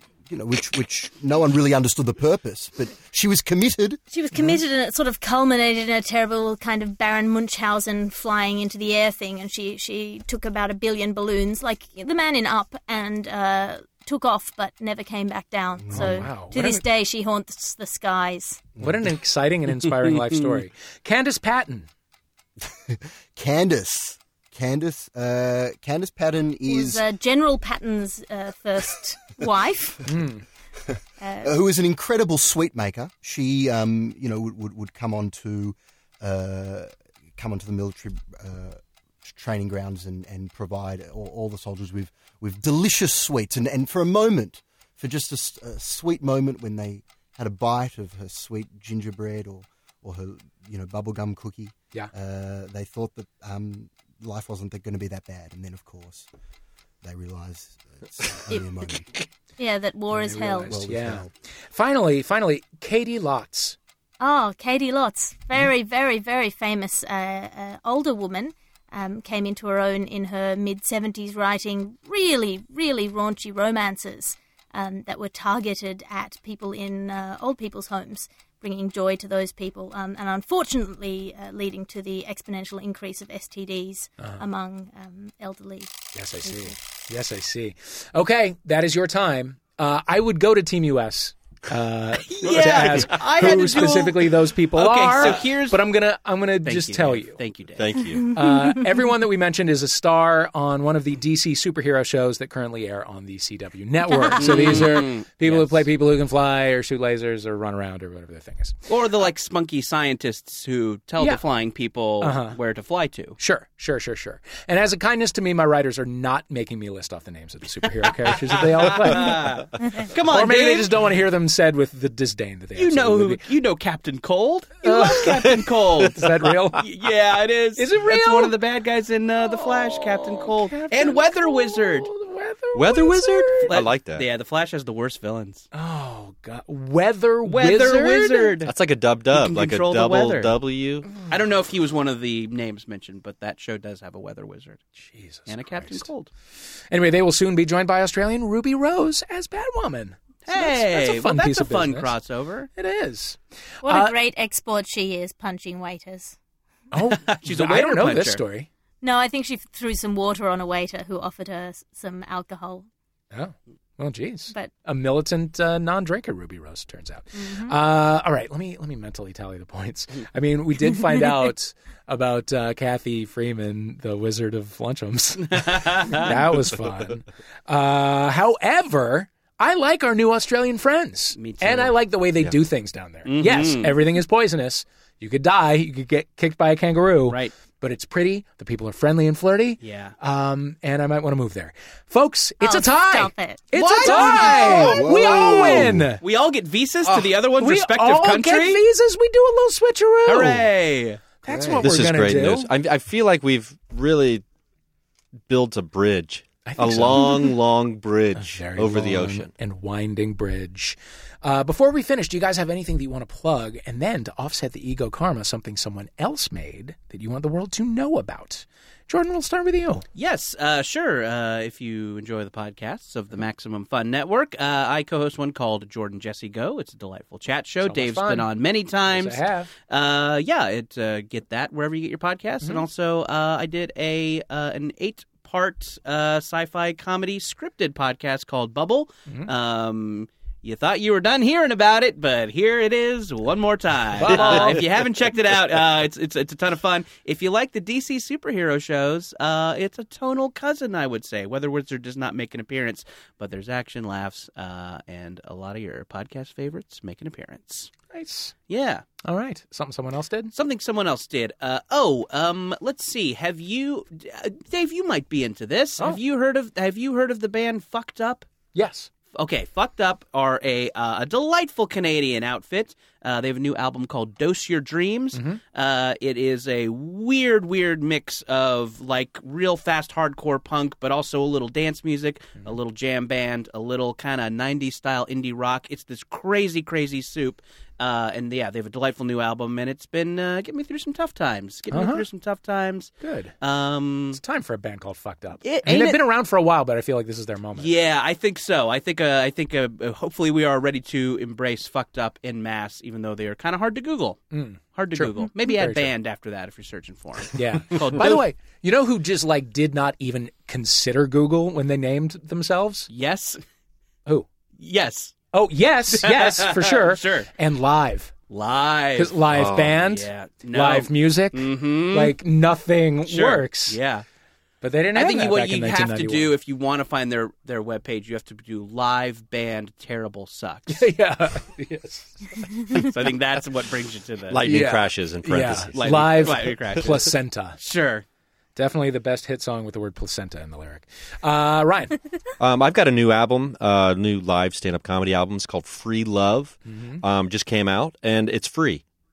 you know, which which no one really understood the purpose, but she was committed. She was committed, and it sort of culminated in a terrible kind of Baron Munchausen flying into the air thing. And she she took about a billion balloons, like the man in Up, and uh, took off, but never came back down. so wow. to What this an- day, she haunts the skies. What an exciting and inspiring life story. Candace Patton. Candace, Candace, uh, Candace Patton is was uh, General Patton's uh, first wife. uh, who is an incredible sweet maker. She, um, you know, would, would, would come on to uh, come onto the military uh, training grounds and, and provide all, all the soldiers with, with delicious sweets. And, and for a moment, for just a s- a, sweet moment when they had a bite of her sweet gingerbread or, or her, you know, bubblegum cookie, Yeah. uh, they thought that um, life wasn't going to be that bad. And then, of course, they realised it's only a moment. Yeah, that war is hell. realized. Well, Yeah. hell. Finally, finally, Katie Lotz. Oh, Katie Lotz, very, very, very famous uh, uh, older woman, um, came into her own in her mid 70s, writing really, really raunchy romances um, that were targeted at people in uh, old people's homes, bringing joy to those people, um, and unfortunately uh, leading to the exponential increase of STDs among um, elderly. Yes, I see. Yes, I see. Okay, that is your time. Uh, I would go to Team US. Uh, to ask I who had to do- specifically those people Okay, are. so here's- but I'm gonna I'm gonna Thank just you, tell Dave. you. Thank you, Dave. Thank you. Uh, everyone that we mentioned is a star on one of the DC superhero shows that currently air on the CW network. so these are Mm, people who play people who can fly or shoot lasers or run around or whatever the thing is. Or the like spunky scientists who tell Yeah. Uh-huh. the flying people where to fly to. Sure, sure, sure, sure. And as a kindness to me, my writers are not making me list off the names of the superhero characters that they all play. Come on, or maybe they Dave. just don't want to hear them said with the disdain that they you know absolutely who you know Captain Cold. You love Captain Cold. Is that real? Yeah, it is. Is it That's real? Oh, one of the bad guys in uh, the Flash, Captain Cold, and Weather Wizard. Weather wizard. I like that. Yeah, the Flash has the worst villains. Oh god, weather wizard. Weather Wizard. That's like a dub dub, can like a control the double weather. W. I don't know if he was one of the names mentioned, but that show does have a Weather Wizard Jesus and a Captain Christ. Cold. Anyway, they will soon be joined by Australian Ruby Rose as Batwoman. So that's- Hey, that's, a fun well, piece that's a of fun business. crossover. It is. What Uh, a great export she is, punching waiters. Oh, She's a I don't waiter know this puncher. story. No, I think she f- threw some water on a waiter who offered her s- some alcohol. Oh. Well, geez. But- a militant uh, non-drinker, Ruby Rose turns out. Uh, all right, let me let me mentally tally the points. I mean, we did find out about uh, Kathy Freeman, the Wizard of Lunchums. that was fun. Uh, however, I like our new Australian friends, Me too. and I like the way they do things down there. Yes, Mhm. everything is poisonous. You could die. You could get kicked by a kangaroo. Right. But it's pretty. The people are friendly and flirty. Yeah. Um, and I might want to move there, folks. It's Oh, a tie. stop it. It's What? a tie. Whoa. We all win. We all get visas to the other one's Ah, we respective all country. get visas. We do a little switcheroo. Hooray! That's what this we're is gonna great do. news. I, I feel like we've really built a bridge, I a think so. long, long A bridge very over the long ocean. and winding bridge. Uh, before we finish, do you guys have anything that you want to plug? And then to offset the ego karma, something someone else made that you want the world to know about. Jordan, we'll start with you. Yes, uh, sure. Uh, if you enjoy the podcasts of the Maximum Fun Network, uh, I co-host one called Jordan Jesse Go. It's a delightful chat show. much Dave's fun. been on many times. have. Uh, yeah, it uh, get that wherever you get your podcasts, and also uh, I did a uh, an eight part uh, sci fi comedy scripted podcast called Bubble. Um, you thought you were done hearing about it, but here it is one more time. Uh, if you haven't checked it out, uh, it's, it's it's a ton of fun. If you like the DC superhero shows, uh, it's a tonal cousin, I would say. Whether Wizard does not make an appearance, but there's action, laughs, uh, and a lot of your podcast favorites make an appearance. Nice. Yeah All right. Something someone else did? something someone else did. Uh, oh, um, let's see. Have you, uh, Dave? You might be into this. Oh. Have you heard of Have you heard of the band Fucked Up? Yes. Okay, Fucked Up are a uh, a delightful Canadian outfit. Uh, they have a new album called Dose Your Dreams. Mm-hmm. Uh, it is a weird, weird mix of like real fast hardcore punk, but also a little dance music, Mm-hmm. a little jam band, a little kind of 90s style indie rock. It's this crazy, crazy soup. Uh, and yeah, they have a delightful new album, and it's been uh, getting me through some tough times. Getting me Uh-huh. through some tough times. Good. Um, It's time for a band called Fucked Up. It- I mean, ain't they've it- been around for a while, but I feel like this is their moment. Yeah, I think so. I think uh, I think uh, uh, hopefully we are ready to embrace fucked up in mass, even though they are kind of hard to Google. Mm. Hard to True. Google. Maybe Very true. add band after that if you're searching for them. Yeah. Called By Bo- the way, you know who just like did not even consider Google when they named themselves? Yes, Who? yes, Oh, yes, yes, for sure. Sure. And live. live. Because live Oh, band, yeah. No. live music, Mhm. like nothing Sure. works. Yeah, But they didn't have I think that you, back what in you have to 1991. do if you want to find their their webpage, you have to do live band terrible sucks. yeah. Yes. so I think that's what brings you to the Lightning Yeah. crashes in Yeah. parentheses. Lightning- Live lightning crashes. placenta. Sure. Definitely the best hit song with the word placenta in the lyric. Uh, Ryan. Um, I've got a new album, uh, new live stand-up comedy album. It's called Free Love. Um, just came out, and it's free.